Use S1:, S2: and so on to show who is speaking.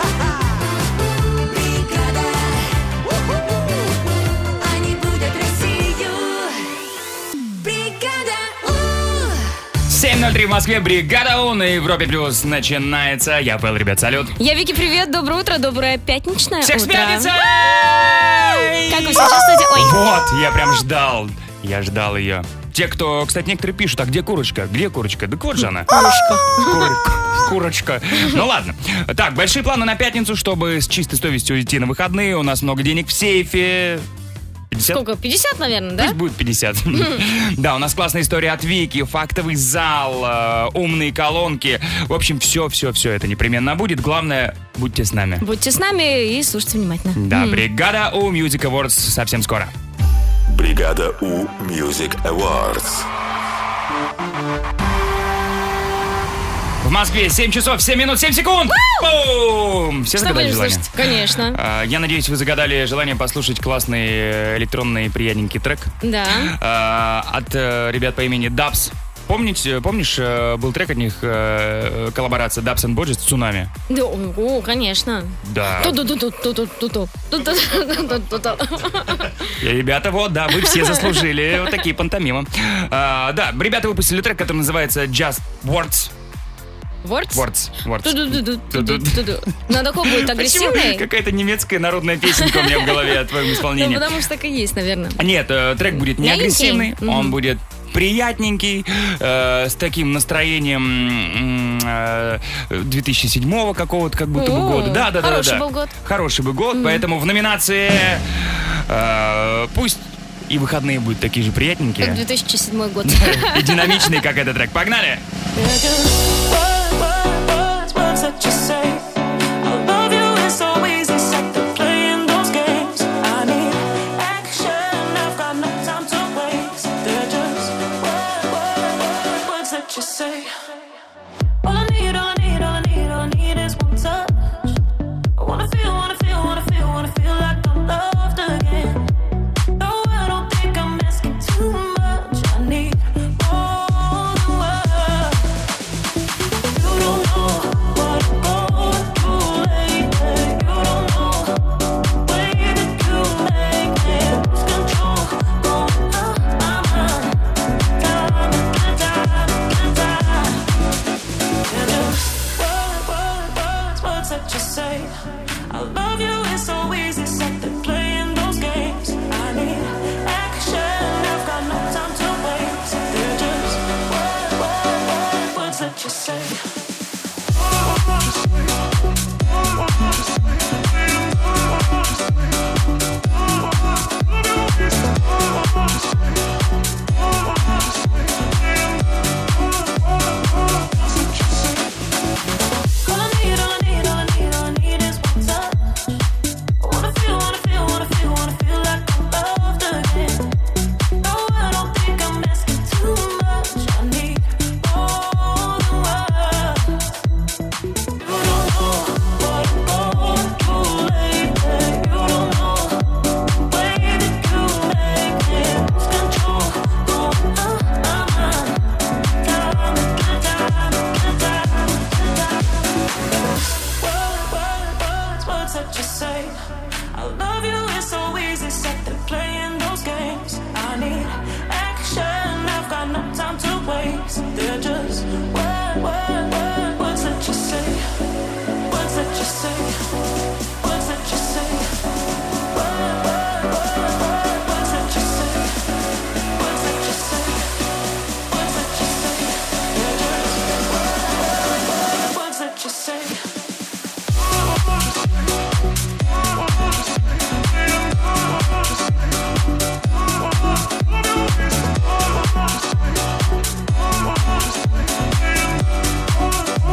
S1: Бригада. Они будут Россию. Бригада. У.
S2: 7.03 в Москве, бригада У на Европе Плюс начинается. Я был, ребят, салют.
S3: Я Вики, привет, доброе утро, доброе пятничное
S2: Всех с
S3: Э, утро.
S2: пятницей!
S3: Как вы все чувствуете? Ой,
S2: Вот, я прям ждал. Я ждал ее. Те, кто, кстати, некоторые пишут, а где курочка? Где курочка? Да вот же она. Курочка. Курочка. Ну ладно. Так, большие планы на пятницу, чтобы с чистой совестью идти на выходные. У нас много денег в сейфе. 50?
S3: сколько, 50, наверное, да?
S2: Пусть будет 50. Да, у нас классная история от Вики, фактовый зал, э, умные колонки. В общем, все-все-все это непременно будет. Главное, будьте с нами.
S3: Будьте с нами и слушайте внимательно.
S2: Да, бригада у Music Awards совсем скоро.
S4: Бригада У Music Awards.
S2: В Москве 7 часов 7 минут 7 секунд. Бум! Все
S3: Что
S2: загадали
S3: будешь
S2: желание?
S3: слушать? Конечно.
S2: А, Я надеюсь, вы загадали желание послушать классный э, электронный приятненький трек
S3: Да.
S2: а, от э, ребят по имени Дабс. Помните, помнишь, э, был трек от них, э, коллаборация Dubs and Budget с Цунами?
S3: Да, о, о, конечно.
S2: Да.
S3: Ту-ту-ту-ту-ту-ту-ту-ту-ту-ту-ту.
S2: Э, Ребята, вот, да, вы все заслужили вот такие пантомимы. А, да, ребята выпустили трек, который называется Just Words.
S3: Вордс?
S2: Words. Words.
S3: Ту-ду-ду-ду-ду-ду-ду. Ну, а такой будет
S2: Почему
S3: агрессивный.
S2: Какая-то немецкая народная песенка у меня в голове о твоем
S3: Ну,
S2: исполнении.
S3: потому что так и есть, наверное.
S2: Нет, э, трек будет не
S3: Мягенький?
S2: агрессивный,
S3: Мгм.
S2: он будет приятненький, э, с таким настроением м, э, 2007 какого-то как будто бы
S3: О,
S2: года. Да, да, да, да.
S3: хороший
S2: да.
S3: был год.
S2: Хороший был год, поэтому в номинации э, пусть и выходные будут такие же приятненькие.
S3: Как 2007 год.
S2: и динамичный, как этот трек. Погнали!
S5: Say. All I need, all I need, all I need, all I need is one touch. I wanna feel, wanna feel, wanna feel, wanna feel like I'm loved again. No, I don't think I'm asking too much. I need all the world. You don't know what I'm going through lately. You don't know the way that you make me lose control. Going out my mind. Time and time and time. Words, words, words, words that you say. I love you, it's so easy. Set to playing those games. I need action, I've got no time to waste. They're just words, words, words, words that you say. All I need, all I need, all I need, all I need is one touch. I wanna feel, wanna feel, wanna feel, wanna feel like I'm loved again. No, I don't think I'm asking too much. I need all the world. You don't know what I'm going through lately. You don't know the way that you make me lose control. Going out my mind, time and time and time and time. Words, words, words, words that you say. I love you, it's so easy. Set to playing those games. I need action, I've got no time to waste. They're just words, words, words, words that you say. Words that you say. Words that you say. Words, words, words, words, words that you say. Words that you say. Words that you say. They're just words, words, words, words that you say.